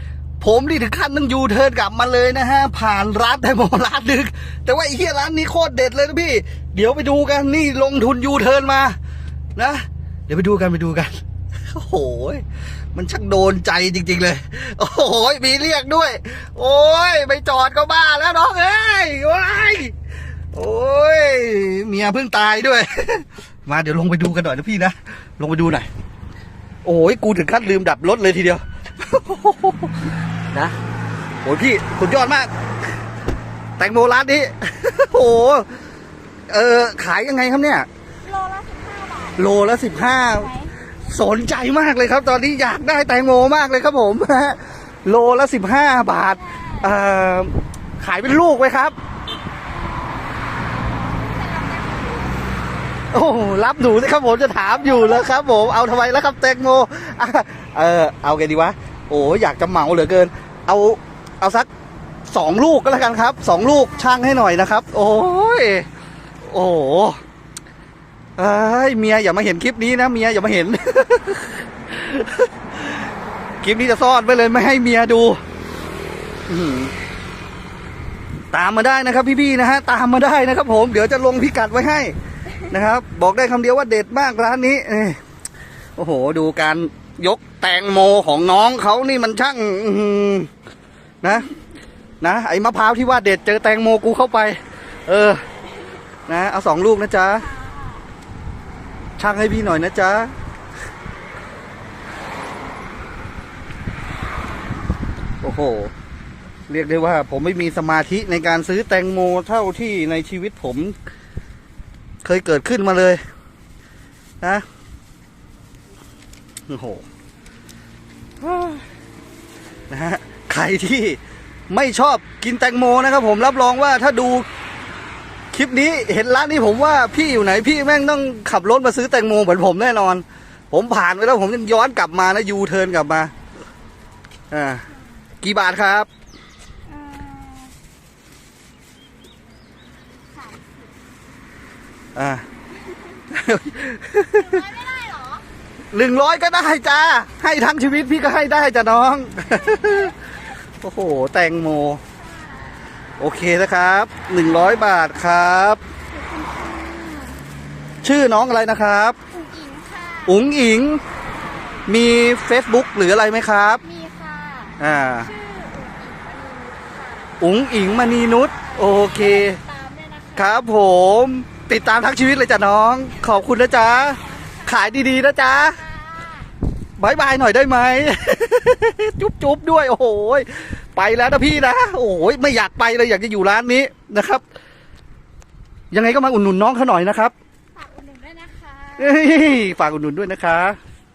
ผมนี่ถึงขั้นต้องยูเทิร์นกลับมาเลยนะฮะ ผ่านร้านแตงโมร้านหนึงแต่ว่าไอ้เหี้ยร้านนี้โคตรเด็ดเลยนะพี่ เดี๋ยวไปดูกันนี่ลงทุนยูเทิร์นมา นะ เดี๋ยวไปดูกันไปดูกันโอ้โหมันชักโดนใจจริง ๆ เลย โอ้โหมีเรียกด้วย โอ้ยไปจอดก็บ้าแล้วน้องเอ้ยว้ายโอ้ยเมียเพิ่งตายด้วย มาเดี๋ยวลงไปดูกันหน่อยนะพี่นะ ลงไปดูหน่อย โอ้ยกูถึงขั้นลืมดับรถเลยทีเดียว นะโอ้ยพี่สุดยอดมาก แตงโมร้านนี้ โอ้โหเออ ขายยังไงครับเนี่ย โลละสิบห้าบาท โลละสิบห้าไหมสนใจมากเลยครับ ตอนนี้อยากได้แตงโมมากเลยครับผมโลละสิบห้าบาท เอ่อ ขายเป็นลูกไหมครับ โอ้รับหนูสิครับผมจะถามอยู่แล้วครับผมเอาทำไมแล้วครับแตงโมเออเอาไงดีวะโอ้อยากจะเหมาเหลือเกิน เอาเอาสักสองลูกก็แล้วกันครับสองลูกช่างให้หน่อยนะครับ โอ้ยโอ้เอ้ยเมียอย่ามาเห็นคลิปนี้นะเมียอย่ามาเห็น คลิปนี้จะซ่อนไว้เลยไม่ให้เมียดูตามมาได้นะครับพี่ๆนะฮะตามมาได้นะครับผมเดี๋ยวจะลงพิกัดไว้ให้ นะครับ บอกได้คำเดียวว่าเด็ดมากร้านนี้โอ้โห ดูการยกแตงโมของน้องเขานี่มันช่างนะ นะไอ้มะพร้าวที่ว่าเด็ดเจอแตงโมกูเข้าไป เออ นะเอาสองลูกนะจ๊ะช่างให้พี่หน่อยนะจ๊ะโอ้โห เรียกได้ว่าผมไม่มีสมาธิในการซื้อแตงโมเท่าที่ในชีวิตผม เคยเกิดขึ้นมาเลย นะโอ้โหนะฮะใครที่ไม่ชอบกินแตงโมนะครับผมรับรองว่าถ้าดูคลิปนี้เห็นร้านนี้ผมว่าพี่อยู่ไหนพี่แม่งต้องขับรถมาซื้อแตงโมเหมือนผมแน่นอน ผมผ่านไปแล้วผมยังย้อนกลับมานะยูเทิร์นกลับมาอ่ากี่บาทครับ อืมสาม อ่าไม่ได้เหรอหนึ่งร้อยก็ได้จ้า ให้ทั้งชีวิตพี่ก็ให้ได้จ้ะน้อง โอ้โห แตงโม โอเคนะครับหนึ่งร้อยบาทครับ ชื่อน้องอะไรนะครับ อุ๋งอิงค่ะอุ๋งอิงมี Facebook หรืออะไรไหมครับ มีค่ะ อ่าชื่ออุ๋งอิงมณีนุชค่ะอุ๋งอิงมณีนุช โอเคตามด้วยนะคะครับผม ติดตามทั้งชีวิตเลยจ้ะน้อง ขอบคุณนะจ๊ะ ขายดีๆนะจ๊ะบายบายหน่อยได้ไหม จุ๊บจุ๊บด้วย โอ้โหยไปแล้วนะพี่นะ โอ้โหยไม่อยากไปเลยอยากจะอยู่ร้านนี้นะครับ ยังไงก็มาอุดหนุนน้องเขาหน่อยนะครับ ฝากอุดหนุนด้วยนะคะเอ้ยฝากอุดหนุนด้วยนะคะ